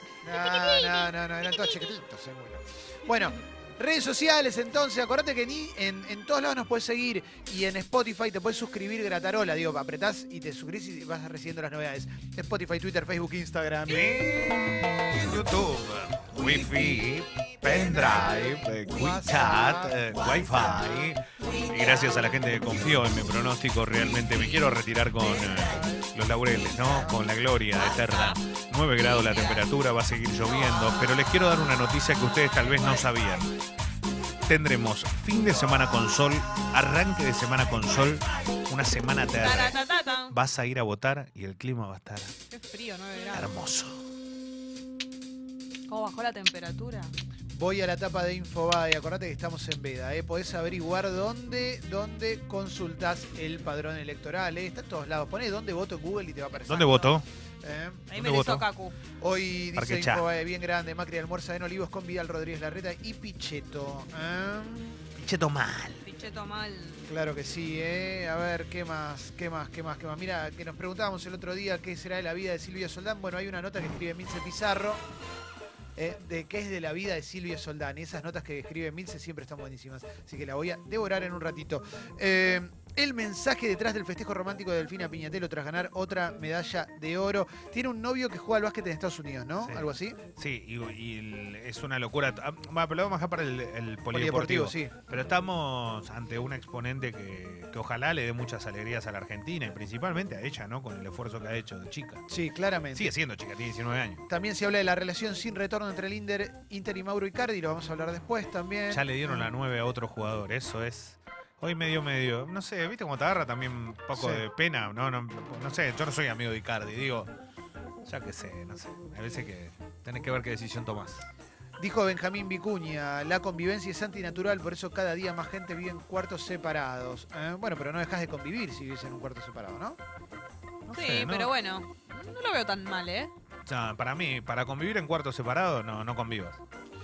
No, no, no, no, eran todos chiquititos, eh, Willow. Bueno, redes sociales entonces, acordate que ni en, en todos lados nos puedes seguir y en Spotify te puedes suscribir gratarola, digo, apretás y te suscribís y vas recibiendo las novedades. Spotify, Twitter, Facebook, Instagram. YouTube, Wi-Fi, pendrive, WeChat, eh, Wi-Fi. Y gracias a la gente que confió en mi pronóstico, realmente me quiero retirar con eh, los laureles, ¿no? Con la gloria eterna. 9 grados la temperatura, va a seguir lloviendo, pero les quiero dar una noticia que ustedes tal vez no sabían. Tendremos fin de semana con sol, arranque de semana con sol, una semana terra. Taratatata. Vas a ir a votar y el clima va a estar Qué frío, 9 grados. hermoso. ¿Cómo bajó la temperatura? Voy a la tapa de Infobae, acordate que estamos en veda, ¿eh? podés averiguar dónde, dónde consultás el padrón electoral, ¿eh? está en todos lados, ponés dónde voto en Google y te va a aparecer. ¿Dónde votó? ¿Eh? Ahí ¿Dónde me hizo votó? Kaku. Hoy dice Parque Chá. Infobae bien grande, Macri almuerza en Olivos con Vidal Rodríguez Larreta y Pichetto. ¿eh? Picheto mal. Picheto mal. Claro que sí, ¿eh? A ver, ¿qué más? ¿Qué más? ¿Qué más? ¿Qué más? Mira, que nos preguntábamos el otro día qué será de la vida de Silvia Soldán. Bueno, hay una nota que escribe Milce Pizarro eh, de qué es de la vida de Silvio Soldán. Y esas notas que escribe Milce siempre están buenísimas. Así que la voy a devorar en un ratito. Eh, el mensaje detrás del festejo romántico de Delfina Piñatelo tras ganar otra medalla de oro. Tiene un novio que juega al básquet en Estados Unidos, ¿no? Sí. Algo así. Sí, y, y el- es una locura. Ah, bueno, pero lo vamos a dejar para el, el polideportivo. Polideportivo, sí. Pero estamos ante un exponente que, que ojalá le dé muchas alegrías a la Argentina y principalmente a ella, ¿no? Con el esfuerzo que ha hecho de chica. Sí, claramente. Sigue siendo chica, tiene 19 años. También se habla de la relación sin retorno entre el Inter, Inter y Mauro Icardi, lo vamos a hablar después también. Ya le dieron la 9 a otro jugador, eso es. Hoy medio medio, no sé, viste cómo te agarra también un poco Sí. de pena, no, no, no sé, yo no soy amigo de Icardi, digo, ya que sé, no sé, a veces que tenés que ver qué decisión tomás. Dijo Benjamín Vicuña, la convivencia es antinatural, por eso cada día más gente vive en cuartos separados. Eh, bueno, pero no dejas de convivir si vives en un cuarto separado, ¿no? No Sí, sé, ¿no? pero bueno. No lo veo tan mal, ¿eh? No, para mí, para convivir en cuartos separados, no, no convivas.